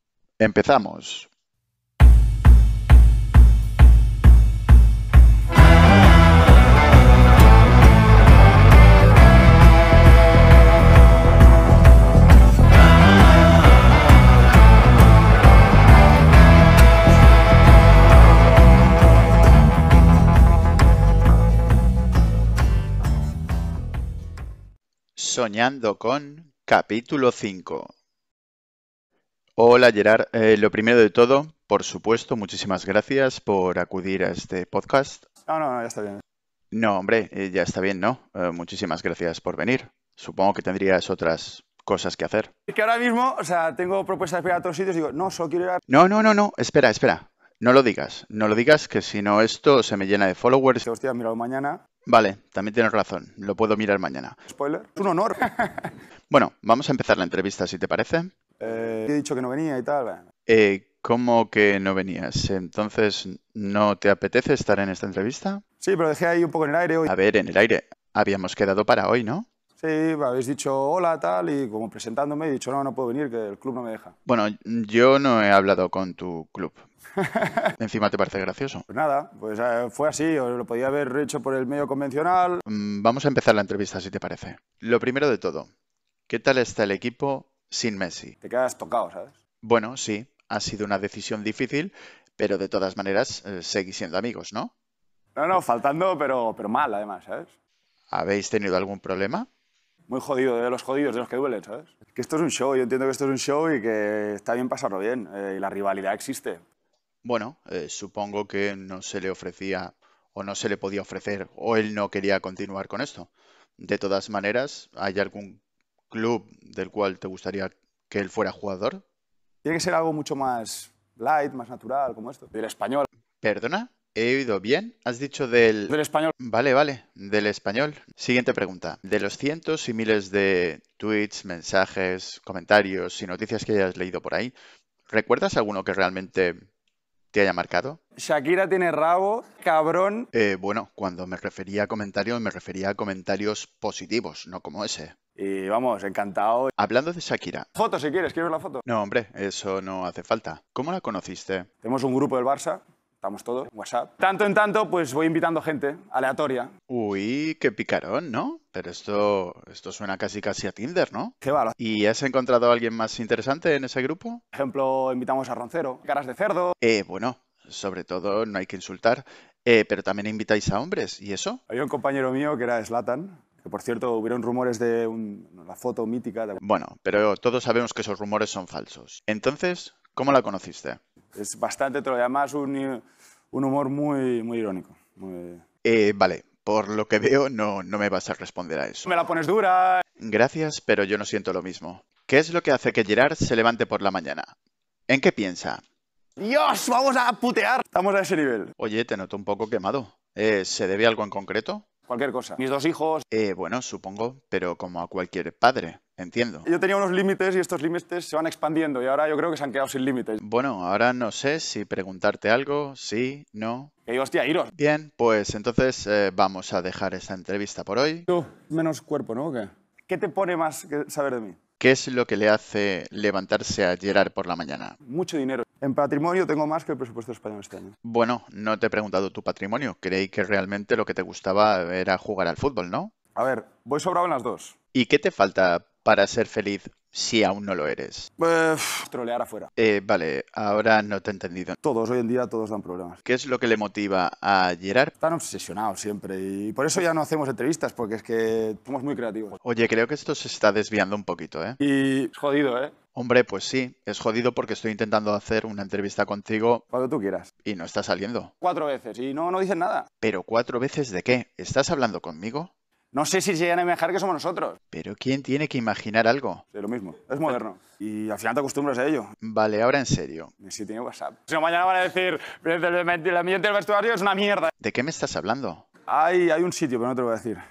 Empezamos. Soñando con capítulo 5. Hola Gerard, Eh, lo primero de todo, por supuesto, muchísimas gracias por acudir a este podcast. No, no, no, ya está bien. No, hombre, eh, ya está bien, ¿no? Eh, muchísimas gracias por venir. Supongo que tendrías otras cosas que hacer. Es que ahora mismo, o sea, tengo propuestas para ir a otros sitios y digo, no, solo quiero ir a... No, no, no, no, espera, espera. No lo digas, no lo digas, que si no esto se me llena de followers. Digo, Hostia, míralo mañana. Vale, también tienes razón, lo puedo mirar mañana. Spoiler. Es un honor. Bueno, vamos a empezar la entrevista, si te parece. Eh, he dicho que no venía y tal. Eh, ¿cómo que no venías? Entonces, ¿no te apetece estar en esta entrevista? Sí, pero dejé ahí un poco en el aire hoy. A ver, en el aire, habíamos quedado para hoy, ¿no? Sí, me habéis dicho hola, tal, y como presentándome he dicho, no, no puedo venir, que el club no me deja. Bueno, yo no he hablado con tu club. Encima te parece gracioso. Pues nada, pues eh, fue así, o lo podía haber hecho por el medio convencional. Mm, Vamos a empezar la entrevista, si te parece. Lo primero de todo, ¿qué tal está el equipo sin Messi? Te quedas tocado, ¿sabes? Bueno, sí, ha sido una decisión difícil, pero de todas maneras eh, seguís siendo amigos, ¿no? No, no, faltando, pero, pero mal, además, ¿sabes? ¿Habéis tenido algún problema? Muy jodido, de los jodidos, de los que duelen, ¿sabes? Que esto es un show, yo entiendo que esto es un show y que está bien pasarlo bien, eh, y la rivalidad existe. Bueno, eh, supongo que no se le ofrecía o no se le podía ofrecer o él no quería continuar con esto. De todas maneras, ¿hay algún club del cual te gustaría que él fuera jugador? Tiene que ser algo mucho más light, más natural, como esto. Del español. Perdona, ¿he oído bien? Has dicho del... Del español. Vale, vale, del español. Siguiente pregunta. De los cientos y miles de tweets, mensajes, comentarios y noticias que hayas leído por ahí, ¿recuerdas alguno que realmente te haya marcado? Shakira tiene rabo, cabrón. Eh, bueno, cuando me refería a comentarios, me refería a comentarios positivos, no como ese. Y vamos, encantado. Hablando de Shakira. Foto si quieres, ¿quieres la foto? No, hombre, eso no hace falta. ¿Cómo la conociste? Tenemos un grupo del Barça, estamos todos, WhatsApp. Tanto en tanto, pues voy invitando gente aleatoria. Uy, qué picarón, ¿no? Pero esto, esto suena casi casi a Tinder, ¿no? ¿Qué va? Por ¿Y has encontrado a alguien más interesante en ese grupo? ejemplo, invitamos a Roncero, caras de cerdo. Eh, bueno, sobre todo no hay que insultar, eh, pero también invitáis a hombres, ¿y eso? Había un compañero mío que era Slatan, que por cierto hubieron rumores de un- la foto mítica. de- Bueno, pero todos sabemos que esos rumores son falsos. Entonces, ¿cómo la conociste? Es bastante, te lo llamas un, un humor muy, muy irónico. muy- Eh, vale, por lo que veo no, no me vas a responder a eso. Me la pones dura. Gracias, pero yo no siento lo mismo. ¿Qué es lo que hace que Gerard se levante por la mañana? ¿En qué piensa? Dios, vamos a putear. Estamos a ese nivel. Oye, te noto un poco quemado. Eh, ¿se debe a algo en concreto? Cualquier cosa. Mis dos hijos. Eh, bueno, supongo, pero como a cualquier padre, entiendo. Yo tenía unos límites y estos límites se van expandiendo y ahora yo creo que se han quedado sin límites. Bueno, ahora no sé si preguntarte algo, sí, no. Que digo, hostia, iros. Bien, pues entonces eh, vamos a dejar esta entrevista por hoy. Tú, menos cuerpo, ¿no? ¿O qué? ¿Qué te pone más que saber de mí? ¿Qué es lo que le hace levantarse a Gerard por la mañana? Mucho dinero. En patrimonio tengo más que el presupuesto español este año. Bueno, no te he preguntado tu patrimonio. Creí que realmente lo que te gustaba era jugar al fútbol, ¿no? A ver, voy sobrado en las dos. ¿Y qué te falta para ser feliz si aún no lo eres? Eh, pf, trolear afuera. Eh, vale, ahora no te he entendido. Todos, hoy en día todos dan problemas. ¿Qué es lo que le motiva a Gerard? Están obsesionados siempre y por eso ya no hacemos entrevistas, porque es que somos muy creativos. Oye, creo que esto se está desviando un poquito, ¿eh? Y es jodido, ¿eh? Hombre, pues sí, es jodido porque estoy intentando hacer una entrevista contigo Cuando tú quieras. y no está saliendo. Cuatro veces y no, no dicen nada. ¿Pero cuatro veces de qué? ¿Estás hablando conmigo? No sé si se llegan a imaginar que somos nosotros. ¿Pero quién tiene que imaginar algo? Sí, lo mismo. Es moderno. Y al final te acostumbras a ello. Vale, ahora en serio, Si tiene WhatsApp. Si no, mañana van a decir, la ambiente del vestuario es una mierda. ¿de qué me estás hablando? Hay, hay un sitio, pero no te lo voy a decir.